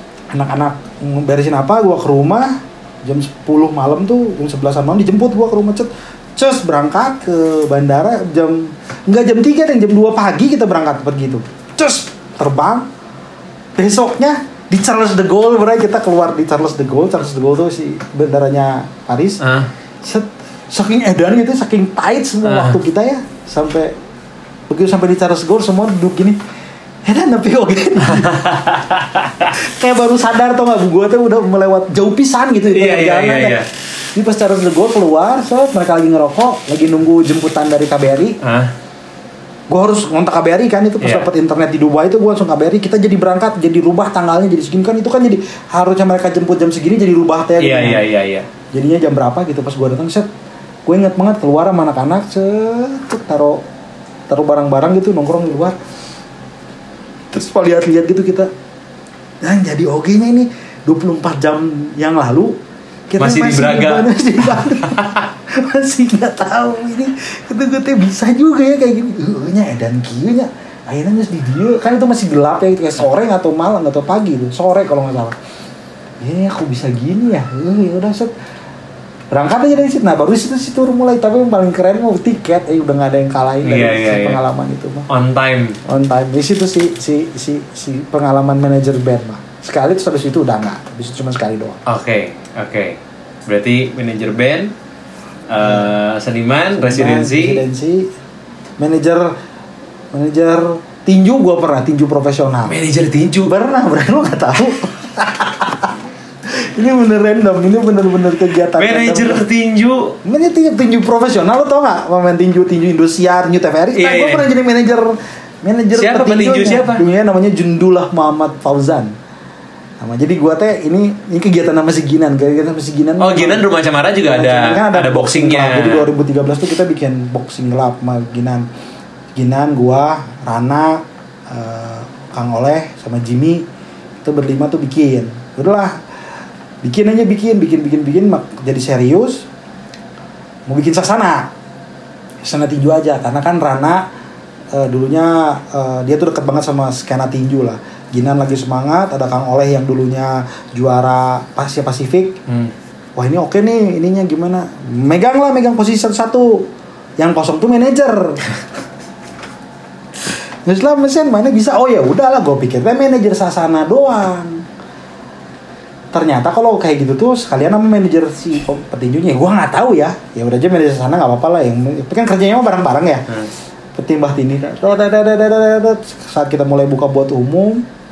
Anak-anak beresin apa gua ke rumah. Jam 10 malam tuh jam 11 malam dijemput gua ke rumah cet. Cus berangkat ke bandara jam enggak jam 3 dan jam 2 pagi kita berangkat pergi tuh. Cus terbang. Besoknya di Charles de Gaulle berarti kita keluar di Charles de Gaulle. Charles de Gaulle tuh si bandaranya Paris. Set, saking edan gitu, saking tight semua Ah. waktu kita ya sampai begitu sampai di Charles de Gaulle semua duduk gini. Edan tapi gini. Kayak baru sadar tau gak gue tuh udah melewat jauh pisan gitu di iya, ya. iya. Ini pas Charles de Gaulle keluar, so mereka lagi ngerokok, lagi nunggu jemputan dari KBRI. Ah. Gue harus ngontak KBRI kan itu pas Iya. dapat internet di Dubai itu gue langsung KBRI kita jadi berangkat jadi rubah tanggalnya jadi segini kan itu kan jadi harusnya mereka jemput jam segini jadi rubah teh Iya gitu iya kan. iya iya. jadinya jam berapa gitu pas gue datang set gue inget banget keluar sama anak-anak set set, taruh taruh barang-barang gitu nongkrong di luar terus pas lihat-lihat gitu kita dan jadi oke nya ini 24 jam yang lalu kita Masih di Braga. mana, masih di Braga. masih nggak tahu ini. Itu gue bisa juga ya kayak gini. Uh, nya edan kieu nya. Akhirnya nggak di dia kan itu masih gelap ya itu kayak sore atau malam atau pagi tuh sore kalau nggak salah. Ya aku bisa gini ya? Uh, ya udah set. Berangkat aja dari situ. Nah baru situ situ mulai. Tapi yang paling keren mau tiket. Eh udah nggak ada yang kalahin dari Iya, iya, si iya. pengalaman itu mah On time. on time. Di situ si si si si pengalaman manajer band mah sekali terus habis itu udah nggak. Habis itu cuma sekali doang. Oke, oke. Berarti manajer band, eh, seniman, residensi. residensi manajer manajer tinju gua pernah tinju profesional Manajer tinju. pernah pernah lu nggak tahu ini bener random ini bener-bener kegiatan Manajer tinju. Ini tinju, tinju profesional lo tau gak? Pemain tinju tinju Indosiar, tinju TVRI. Iya, nah, gue iya. pernah jadi manajer manajer Siapa petinju siapa? Dunia namanya Jundullah Muhammad Fauzan. Nama jadi gua teh ini ini kegiatan nama si Ginan, kegiatan sama si Ginan. Oh, Ginan Rumah Cemara juga ada Kan ada, boxingnya. club. Jadi 2013 tuh kita bikin boxing club sama Ginan. Ginan, gua, Rana, eh, Kang Oleh sama Jimmy itu berlima tuh bikin. Udahlah, bikin aja bikin, bikin, bikin, bikin, mak- jadi serius. Mau bikin sasana, sasana tinju aja, karena kan Rana eh, dulunya eh, dia tuh deket banget sama skena tinju lah. Ginan lagi semangat, ada Kang Oleh yang dulunya juara Asia Pasifik, Hmm. wah ini oke nih ininya gimana? Megang lah megang posisi satu. Yang kosong tuh manajer. Terus lah mesin mana bisa? Oh ya udahlah gue pikir teh manajer sasana doang. Ternyata kalau kayak gitu tuh sekalian sama manajer si pe- petinjunya gue nggak tahu ya. Ya udah aja manajer sasana nggak apa-apa lah yang kan kerjanya mah bareng-bareng ya. Hmm. petimbah tindih saat kita mulai buka buat umum